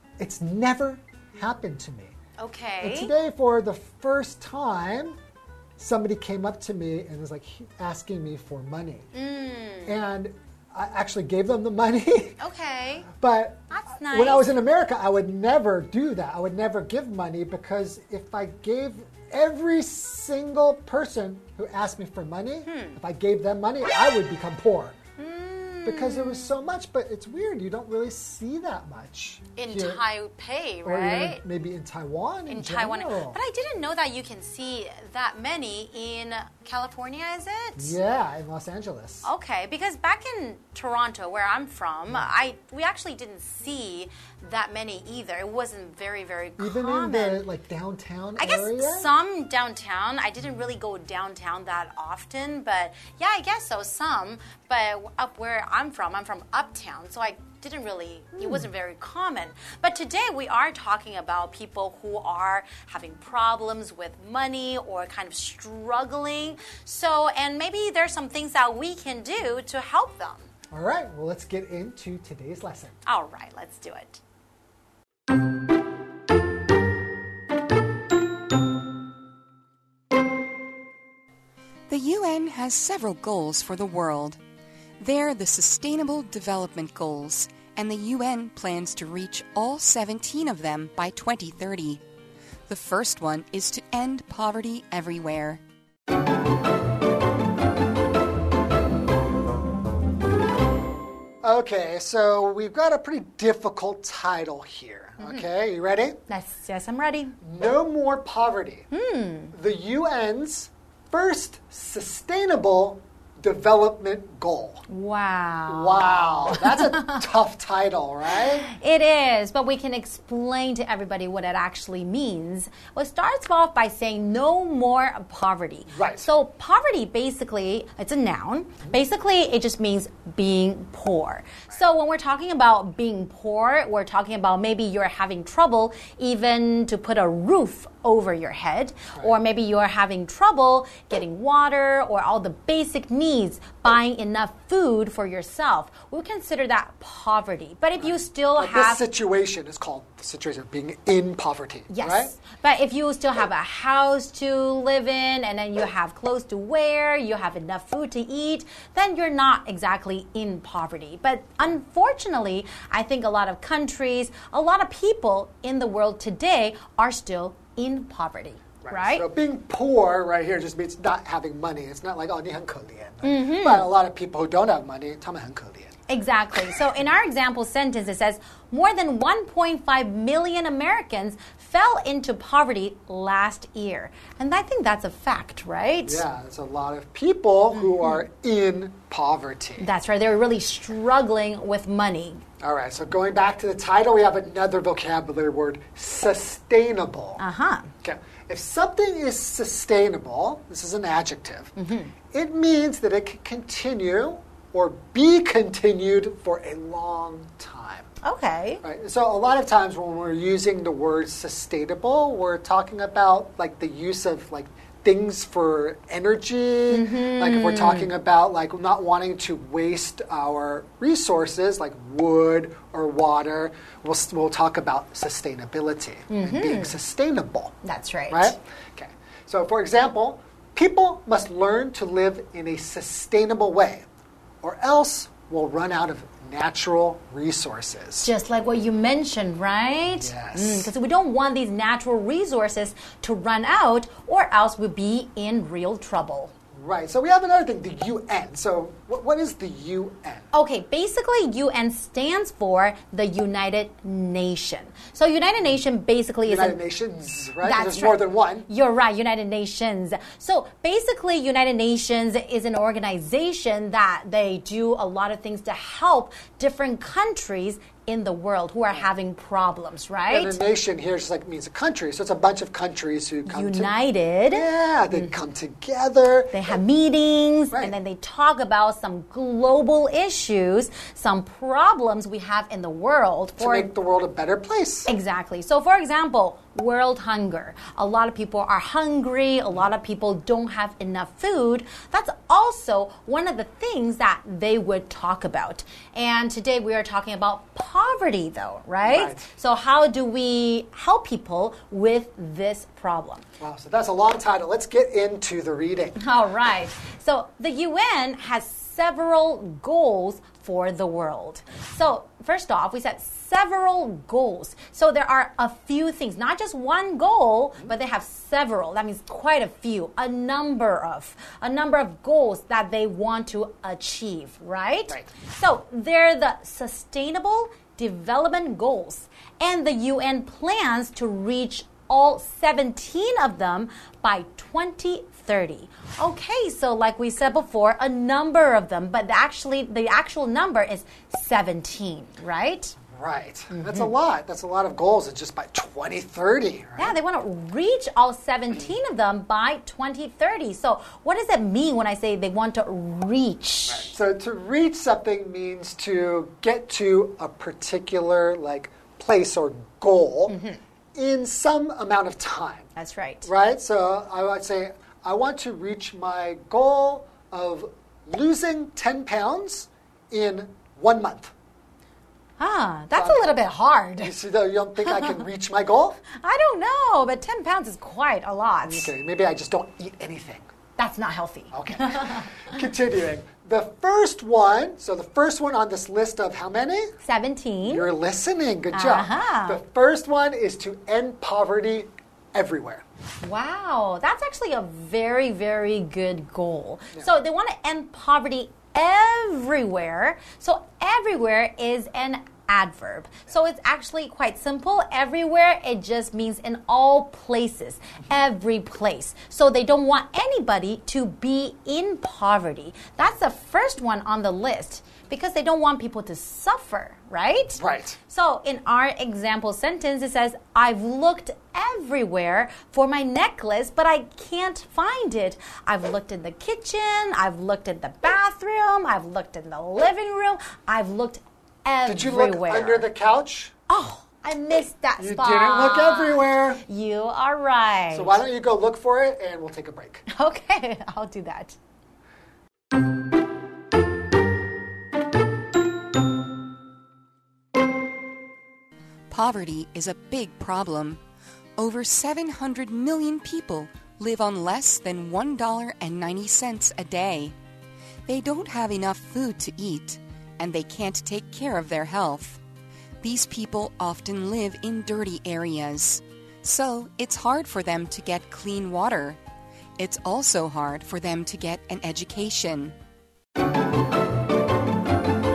it's never happened to me. And Okay. today, for the first time, somebody came up to me and was like asking me for money. Mm. And I actually gave them the money. Okay. but That's when I was in America, I would never do that. I would never give money because if I gave every single person who asked me for money, Hmm. if I gave them money, I would become poor. Because it was hmm. so much, but it's weird. You don't really see that much In here. Taipei, right? maybe in Taiwan. In, in Taiwan. general. But I didn't know that you can see that many in California, is it? Yeah, in Los Angeles. Okay, because back in Toronto, where I'm from, mm. I we actually didn't see that many either. It wasn't very, very Even common. in the like downtown I guess some downtown. I didn't really go downtown that often, but yeah, I guess so. Some, but up where I'm from, I'm from uptown, so I didn't really. It hmm. wasn't very common. But today we are talking about people who are having problems with money or kind of struggling. So, and maybe there's some things that we can do to help them. All right, well, let's get into today's lesson. All right, let's do it. The UN has several goals for the world. They're the Sustainable Development Goals, and the UN plans to reach all 17 of them by 2030. The first one is to end poverty everywhere. Okay, so we've got a pretty difficult title here. Mm-hmm. Okay, you ready? Yes, yes, I'm ready. No more poverty. Hmm. The UN's first sustainable development goal. Wow. Wow, that's a tough title, right? It is, but we can explain to everybody what it actually means. Well, it starts off by saying no more poverty. Right. So poverty basically, it's a noun. Basically, it just means being poor. So when we're talking about being poor, we're talking about maybe you're having trouble even to put a roof over your head, or maybe you're having trouble getting water or all the basic needs, buying enough food for yourself. We consider that poverty. But if you still But have this situation is called the situation of being in poverty, Yes. right? But if you still have a house to live in and then you have clothes to wear, you have enough food to eat, then you're not exactly in poverty. But unfortunately, I think a lot of countries, a lot of people in the world today are still in poverty. Right. right. So being poor right here just means not having money. It's not like oh, 你很可怜. Mm-hmm. But a lot of people who don't have money, 他们很可怜. Exactly. So in our example sentence, it says more than 1.5 million Americans fell into poverty last year. And I think that's a fact, right? Yeah, there's a lot of people who Mm-hmm. are in poverty. That's right. They're really struggling with money. All right, so going back to the title, we have another vocabulary word sustainable. Uh huh. Okay. If something is sustainable, this is an adjective, Mm-hmm. it means that it can continue or be continued for a long time. Okay. Right. So a lot of times when we're using the word sustainable, we're talking about like the use of like things for energy. Mm-hmm. Like if we're talking about like not wanting to waste our resources like wood or water, we'll, we'll talk about sustainability and mm-hmm. being sustainable. That's right. Right? Okay. So for example, people must learn to live in a sustainable way or else we'll run out of natural resources. Just like what you mentioned, right? Yes. Mm, because we don't want these natural resources to run out, or else we'll be in real trouble. Right. So we have another thing, the UN. So what, what is the UN? Okay, basically, UN stands for the United Nation. So, United Nation basically is United Nations, right? That's There's right. more than one. You're right, United Nations. So basically, United Nations is an organization that they do a lot of things to help different countries in the world who are having problems, right? And a nation here just like means a country, so it's a bunch of countries who come to United. yeah, they mm. come together. They have meetings Right. and then they talk about some global issues, some problems we have in the world. to make the world a better place. Exactly. So, for example, world hunger. A lot of people are hungry, a lot of people don't have enough food. That's also one of the things that they would talk about. And today we are talking about poverty, though, right? Right. So, how do we help people with this problem? Wow, so that's a long title. Let's get into the reading. All right. So the UN has several goals for the world. So, first off, we set several goals. So there are a few things, not just one goal, but they have several. That means quite a few, a number of, a number of goals that they want to achieve, right? Right. So, they're the sustainable development goals and the UN plans to reach all 17 of them by 2030. Okay, so like we said before, a number of them, but actually the actual number is 17, right? Right. Mm-hmm. That's a lot. That's a lot of goals. It's just by 2030, right? Yeah, they want to reach all 17 of them by 2030. So, what does it mean when I say they want to reach? So to reach something means to get to a particular like place or goal Mm-hmm. in some amount of time. That's right. Right? So I would say I want to reach my goal of losing 10 pounds in 1 month. Ah, that's a little bit hard. You see though, you don't think I can reach my goal? I don't know, but 10 pounds is quite a lot. Okay, maybe I just don't eat anything. That's not healthy. Okay. Continuing. The first one, so the first one on this list of how many? 17. You're listening. Good job. Uh-huh. The first one is to end poverty everywhere. Wow, that's actually a very, very good goal. So they want to end poverty everywhere. So everywhere is an adverb. So it's actually quite simple. Everywhere, it just means in all places, every place. So they don't want anybody to be in poverty. That's the first one on the list because they don't want people to suffer, right? Right. So, in our example sentence, it says, I've looked everywhere for my necklace, but I can't find it. I've looked in the kitchen, I've looked in the bathroom, I've looked in the living room, I've looked everywhere. Did you look under the couch? Oh, I missed that You spot. didn't look everywhere. You are right. So why don't you go look for it and we'll take a break. Okay, I'll do that. Poverty is a big problem. Over 700 million people live on less than $1.90 a day. They don't have enough food to eat, and they can't take care of their health. These people often live in dirty areas, so it's hard for them to get clean water. It's also hard for them to get an education.